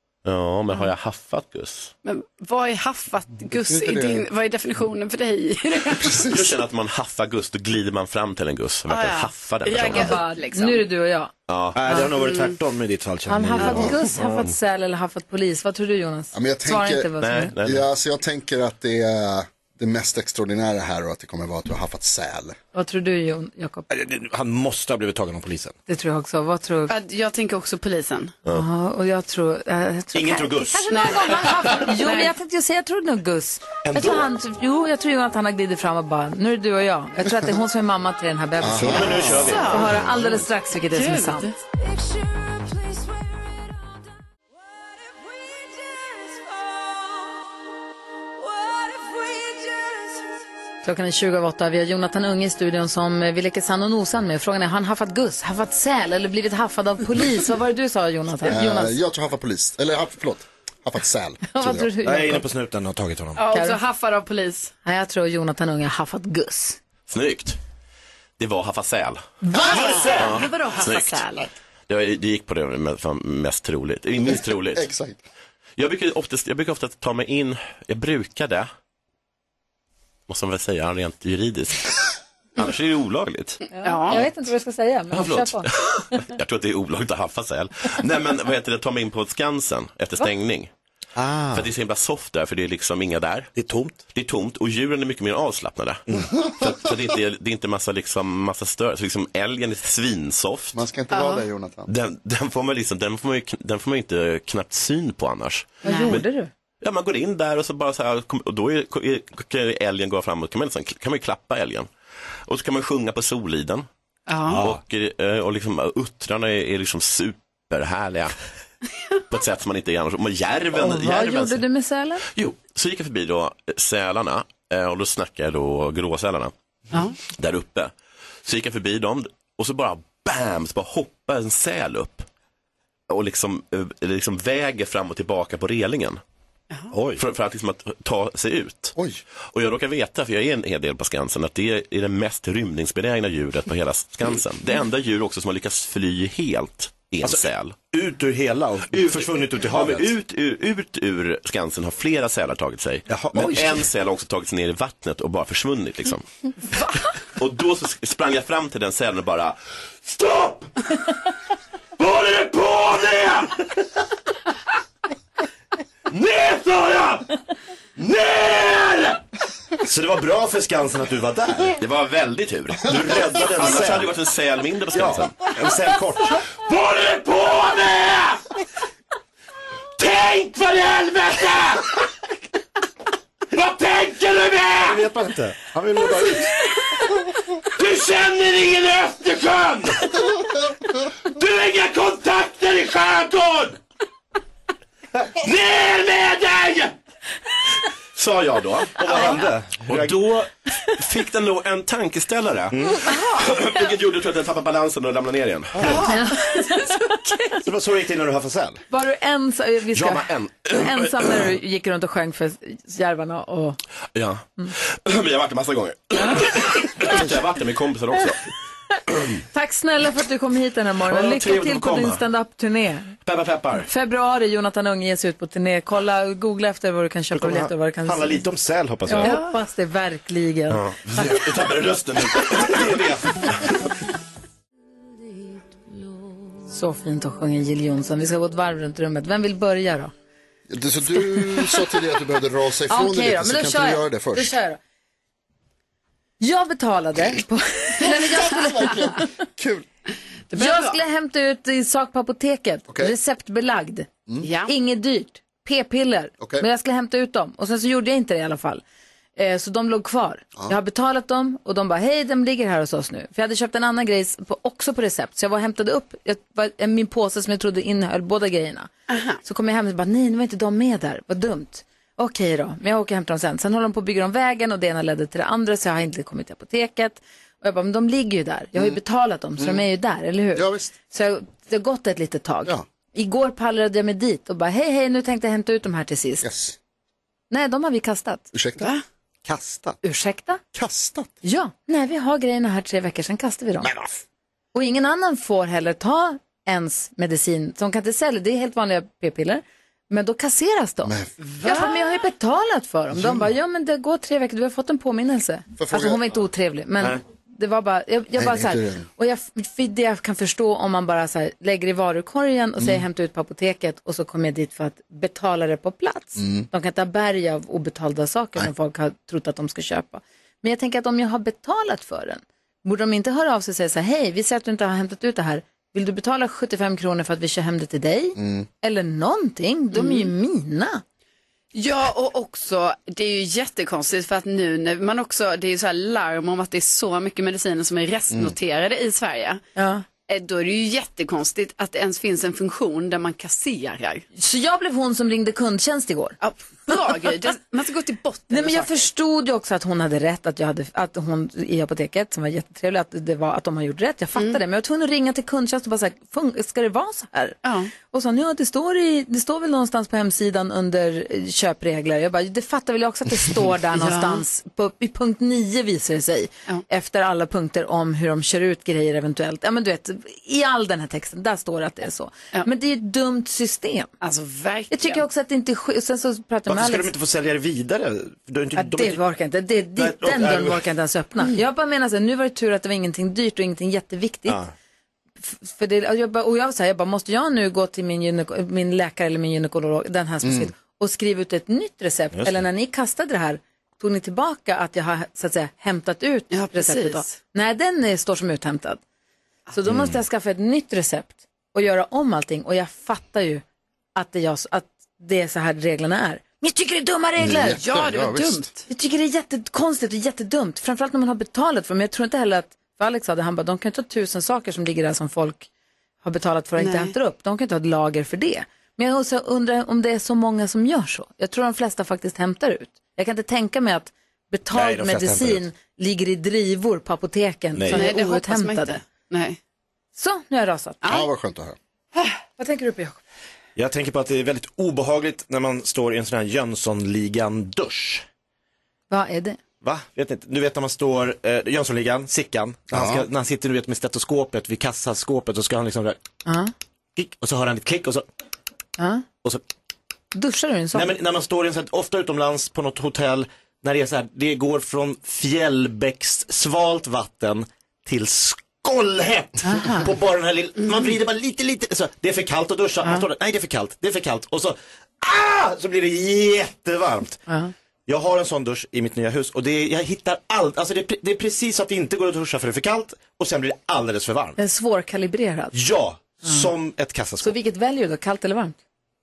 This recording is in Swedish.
Ja, men har jag haffat Gus? Men vad är haffat Gus? Det är I inte det. din, vad är definitionen för dig? Jag känner att man haffar Gus, då glider man fram till en Gus och verkligen Ah, ja. haffar den Jag personen. bara, liksom. Nu är det du och jag. Ja. Nej, det har nog varit Mm. tvärtom i ditt fall. Han känner jag. haffat Ja. Gus, haffat säl eller haffat polis. Vad tror du Jonas? Ja, men jag Svara tänker, inte vad som är. Ja, så jag tänker att det är det mest extraordinära här och att det kommer vara att du har haffat säl. Vad tror du Jon, Jakob? Han måste ha blivit tagen av polisen. Det tror jag också. Vad tror... Ja, Jag tänker också polisen. Ja, och jag tror... eh, Jag tror Ingen tror Gus. Kanske någon gång han haffat... Jo, men jag tänkte ju säga, jag tror nog Gus. Jag tror, han, jo, jag tror ju att han har glidit fram och bara, nu är det du och jag. Jag tror att det är hon som är mamma till den här bebisen. Ja, men nu kör vi. Så, får höra alldeles strax vilket det är som är Gud. sant. Klockan är 20 över åtta. Vi har Jonathan Unge i studion som eh, vi leker sann och nosan med. Frågan är, har han haffat guss, haffat säl eller blivit haffad av polis? Vad var det du sa Jonathan? Eh, Jonas? Jag tror han var polis. Eller han- förlåt, haffat säl. Vad trodde tror du, Jag är Jakob? inne på snuten och har tagit honom. Ja, och så haffar av polis. Nej, jag tror Jonathan Unge har haffat guss. Snyggt. Det var Hafasel. Va? Ja. Men vadå Snyggt. haffasel? Det, var- det gick på det med- fan, mest troligt. eh, Minst troligt. Exakt. Jag brukar, oftast, jag brukar ofta ta mig in, jag brukade, måste man väl säga, rent juridiskt. Annars är det olagligt. Ja. Jag vet inte vad jag ska säga, men Ja, förlåt. kör på. Jag tror att det är olagligt att haffa säl. Nej men vad heter det, ta mig in på Skansen efter Va? stängning. För det är så himla soft där, för det är liksom inga där. Det är tomt. Det är tomt och djuren är mycket mer avslappnade. Så, att- så det, är inte, det är inte massa, liksom, massa större, så liksom älgen är svinsoft. Man ska inte vara där Jonathan. Den, den får man liksom, den får man ju, kn- den får man ju inte knappt syn på annars. Vad gjorde du? Ja, man går in där och så bara så här, kom- och då är, kan ju älgen gå fram och kan man, liksom, kan man ju klappa älgen. Och så kan man sjunga på Soliden. Och, eh, och liksom, uttrarna är, är liksom superhärliga. på ett sätt som man inte är annars. Men järven, Och vad järven gjorde du med sälen? Jo, så gick jag förbi då eh, sälarna eh, och då snackade jag då gråsälarna Ja. där uppe. Så gick jag förbi dem och så bara bam, så bara hoppade en säl upp och liksom, eh, liksom väger fram och tillbaka på relingen. För, för att, liksom att ta sig ut. Och jag råkar veta, för jag är en hel del på Skansen, att det är det mest rymningsbenägna djuret på hela Skansen. Det enda djur också som har lyckats fly helt är en säl. Alltså, Ut ur hela och försvunnit ut i Ja, havet. men ut, ur, ut ur Skansen har flera sälar tagit sig. men oj. en säl har också tagit sig ner i vattnet och bara försvunnit liksom. och då så sprang jag fram till den sälen och bara Stopp! Vad håller du på med? Ner sa jag! Ner! Så det var bra för Skansen att du var där? Det var väldigt tur. Du räddade en Annars säl. hade det varit en säl mindre på Skansen. En säl kort. Vad håller du på med? Tänk för i helvete! Vad tänker du med? Det vet man inte. Han vill bara ut. Du känner ingen i Östersjön! Du har inga kontakter i skärgården! Ner med dig! Sa jag då. Och vad hände? Och då fick den nog en tankeställare. Mm. Vilket gjorde tror jag, att den tappade balansen och ramlade ner igen. Det var Ah. så det gick till när du haffade säl? Var du ensam? Eh, Vi ska... Jag var en. Ensam när du gick runt och sjöng för järvarna och... Ja. Mm. Men jag har varit det massa gånger. Jag har varit det med kompisar också. Tack snälla för att du kom hit den här Ja, morgonen. vad Lycka trevligt till att på komma. din stand-up-turné. Peppar peppar. Februari, Jonathan Unge ger sig ut på turné. Kolla, googla efter vad du kan köpa kommer biljetter och vad du kan handla lite om säl hoppas jag. jag. hoppas det verkligen. Ja. Jag tappade rösten nu. Så fint att sjunga Jill Johnson. Vi ska gå ett varv runt rummet. Vem vill börja då? Du, så du sa tidigare att du behövde rasa ifrån Ja, dig lite, då, så men då kan inte kör du jag. göra det Då först? kör jag då. Jag betalade på... Nej, men jag skulle... Kul. Jag skulle hämta ut i sak på apoteket, Okej. receptbelagd. Mm. Ja. Inget dyrt, p-piller. Okej. Men jag skulle hämta ut dem och sen så gjorde jag inte det i alla fall. Eh, så de låg kvar. Jag har betalat dem och de bara, hej de ligger här hos oss nu. För jag hade köpt en annan grej på, också på recept. Så jag var och hämtade upp ett, var- en- min påse som jag trodde innehöll båda grejerna. Så kom jag hem och bara, nej nu var inte de med där, vad dumt. Okej då, men jag åker och hämtar dem sen. Sen håller de på att bygga om vägen och det ena ledde till det andra så jag har inte kommit till apoteket. Och jag bara, men de ligger ju där. Jag har ju betalat dem så de är ju där, eller hur? Ja, visst. Så jag, det har gått ett litet tag. Igår pallrade jag mig dit och bara, hej hej nu tänkte jag hämta ut de här till sist. Nej, de har vi kastat. Ursäkta? Kastat? Ursäkta? Kastat? Ja, nej vi har grejerna här tre veckor sedan kastade vi dem. Och ingen annan får heller ta ens medicin. De kan inte sälja, det är helt vanliga p-piller. Men då kasseras de. Jag bara, men jag har ju betalat för dem. De bara, ja men det går tre veckor, du har fått en påminnelse. fråga- Alltså hon var inte otrevlig, men Nej. det var bara, jag, jag Nej, bara det är så här, inte det. och jag, för det jag kan förstå om man bara så här, lägger i varukorgen och säger Mm. hämta ut på apoteket och så kommer jag dit för att betala det på plats. Mm. De kan ta berg av obetalda saker som folk har trott att de ska köpa. Men jag tänker att om jag har betalat för den, borde de inte höra av sig och säga så här, hej, vi ser att du inte har hämtat ut det här. Vill du betala 75 kronor för att vi kör hem det till dig? Mm. Eller någonting, de är ju mina. Ja, och också, det är ju jättekonstigt för att nu när man också, det är ju så här larm om att det är så mycket mediciner som är restnoterade i Sverige. Ja. Eh, Då är det ju jättekonstigt att det ens finns en funktion där man kasserar. Så jag blev hon som ringde kundtjänst igår. Bra Gry, Det- man ska gå till botten Nej, men med jag saker. förstod ju också att hon hade rätt, att, jag hade, att hon i apoteket, som var jättetrevlig, att, det var, att de har gjort rätt. Jag fattade det, men jag var tvungen att ringa till kundtjänst och bara säga, "Fun- ska det vara så här? Och så, ja, det står, i, det står väl någonstans på hemsidan under eh, köpregler. Jag bara, det fattar väl jag också att det står där Ja. någonstans. På, I punkt 9 visar det sig, efter alla punkter om hur de kör ut grejer eventuellt. Ja, men du vet, i all den här texten, där står det att det är så. Men det är ju ett dumt system. Alltså verkligen. Jag tycker också att det inte är sch- sen så pratar jag med Varför Alex. skulle de inte få sälja det vidare? De, är inte- Ja, de är det inte- orkar inte. Det, det, Nej, den nej, dörren men- orkar jag inte ens öppna. Jag bara menar så här, nu var det tur att det var ingenting dyrt och ingenting jätteviktigt. Ja. F- För det, och jag bara, och jag, var så här, jag bara, måste jag nu gå till min, gynek- min läkare eller min gynekolog, den här Mm. specifikt, och skriva ut ett nytt recept? Just det. Eller när ni kastade det här, tog ni tillbaka att jag har så att säga, hämtat ut receptet? Då? precis. Nej, den är, står som uthämtad. Så Mm. då måste jag skaffa ett nytt recept och göra om allting. Och jag fattar ju att det är, jag, att det är så här reglerna är. Men jag tycker det är dumma Mm. regler! Jätte- Ja, det var ja, visst. dumt. Jag tycker det är jättekonstigt och jättedumt. Framförallt när man har betalat för det. Men jag tror inte heller att, för Alex sa det, han bara, de kan ju inte ha tusen saker som ligger där som folk har betalat för och inte Nej. hämtar upp. De kan ju inte ha ett lager för det. Men jag också undrar om det är så många som gör så. Jag tror de flesta faktiskt hämtar ut. Jag kan inte tänka mig att Nej, betald de flesta hämtar medicin ligger i drivor på apoteken Nej. som Nej, det är hoppas man inte. outhämtade. Nej. Så, nu har jag rasat. Ja, vad skönt att höra. Vad tänker du på Jakob? Jag tänker på att det är väldigt obehagligt när man står i en sån här Jönssonligan-dusch. Vad är det? Va? Vet inte. Du vet när man står, eh, Jönssonligan, Sickan, när, han Ja. ska, när han sitter du vet, med stetoskopet vid kassaskåpet och ska han liksom, där, Ja. klick, och så hör han ett klick och så, Ja. och så Duschar du i en sån? Nej, men när man står i en sån här, ofta utomlands på något hotell, när det är så här, det går från fjällbäcks svalt vatten till skållhett på bara den här lilla, man vrider bara lite, lite, så, det är för kallt att duscha, man står där, nej det är för kallt, det är för kallt och så, ah, så blir det jättevarmt. Jag har en sån dusch i mitt nya hus och det är, jag hittar allt, alltså det är, pre- det är precis så att det inte går att duscha för det är för kallt och sen blir det alldeles för varmt. Den är svårkalibrerad. Ja, som ett kassaskåp. Så vilket väljer du då? Kallt eller varmt?